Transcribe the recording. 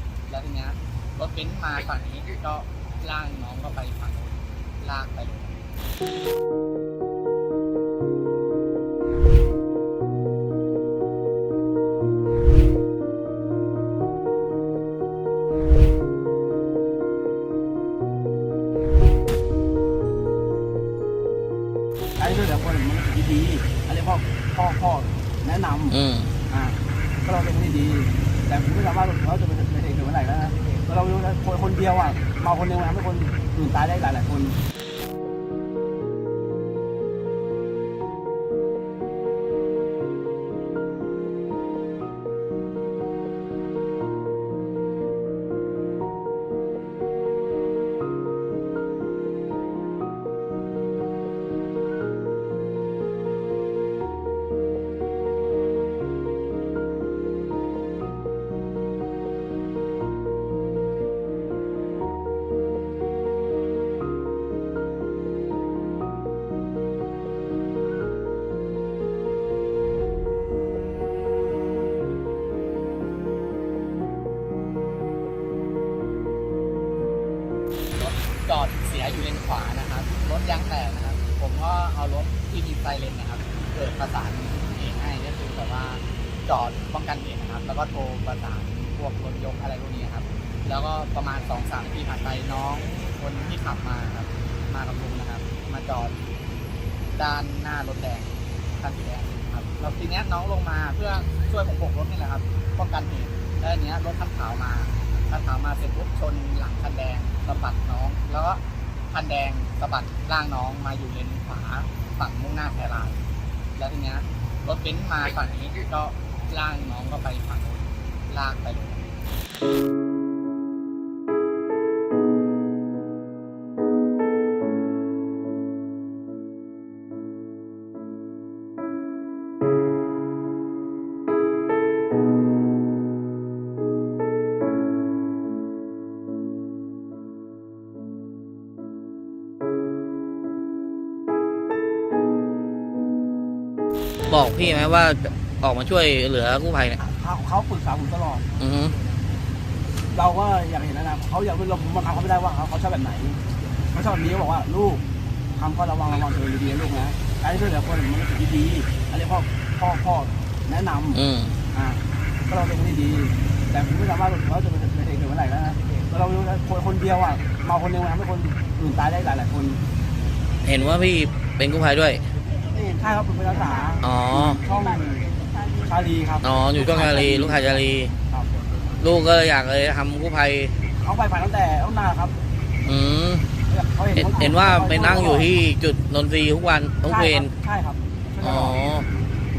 แล้วทีเนี้ยรถเบนซ์มาฝั่งนี้ก็ล่างน้องก็ไปฝั่งนู้นลากไปเลย ดีๆอันนี้พ่อพ่อพ่อแนะนอืมำอ่าก็เราเป็นคนที่ดี แต่ผมไม่สามารถเราจะเป็นเป็นเอกถึงเมื่อไหร่แล้วนะเรารู้นะคนคนเดียวอะเมาคนเดียวมันทำให้คนอื่นตายได้หลายหลายๆคน อดเสียอยู่เลนขวานะครับ รถยางแตกนะครับ ผมก็เอารถที่มีไซเรนนะครับ เกิดประสานเองให้ก็คือแบบว่าจอดป้องกันเหตุนะครับ แล้วก็โทรประสานพวกรถยกอะไรพวกนี้ครับ แล้วก็ประมาณสองสามนาทีผ่านไปน้องคนที่ขับมาครับ มากับลุงนะครับ มาจอดด้านหน้ารถแดงคันสีแดงครับแล้วทีเนี้ยน้องลงมาเพื่อช่วยผมโบกรถนี่แหละครับ ป้องกันเหตุแล้วอันเนี้ยรถคันขาวมาคันขาวมาเสร็จปุ๊บชนหลังคันแดงสะบัดน้อง แล้วก็ คันแดงสะบัดร่างน้องมาอยู่เลนขวาฝั่งมุ่งหน้าแพรลายแล้วทีเนี้ยรถเบนซ์มาฝั่งนี้ก็ล่างน้องก็ไปฝั่งลากไปเลย บอกพี่ไหมว่าออกมาช่วยเหลือกู้ภัยเนี่ยเขาเขาปรึกษาผมตลอด อือฮึเราก็อยากเห็นนะนะเขาอยากเราผมบังคับเขาไม่ได้ว่าเขาเขาชอบแบบไหนเขาชอบแบบนี้เขาบอกว่าลูกทำก็ระวังระวังตัวดีๆนะลูกนะใช้ด้วยแต่คนมันดีๆอันนี้พ่อพ่อพ่อแนะนำอืมอ่าก็เราเป็นคนที่ดี แต่ผมไม่สามารถเราจะเป็นเป็นเอกถึงเมื่อไหร่แล้วนะเรารู้นะคนคนเดียวอะเมาคนเดียวมันทำให้คนอื่นตายได้หลายหลายๆคน เห็นว่าพี่เป็นกู้ภัยด้วยใช่ครับเป็นภาษาอ๋อ ช่องชาลีครับอ๋อ อยู่ช่องชาลีลูกชายชาลี ครับลูกก็เลยอยากเลยทำกู้ภัย เขาไปผ่านตั้งแต่ตั้งนานครับอืมเขาเห็นเห็นเห็นว่าไปนั่งอยู่ที่จุดนนทรีย์ทุกวันทุกเวรใช่ครับอ๋อ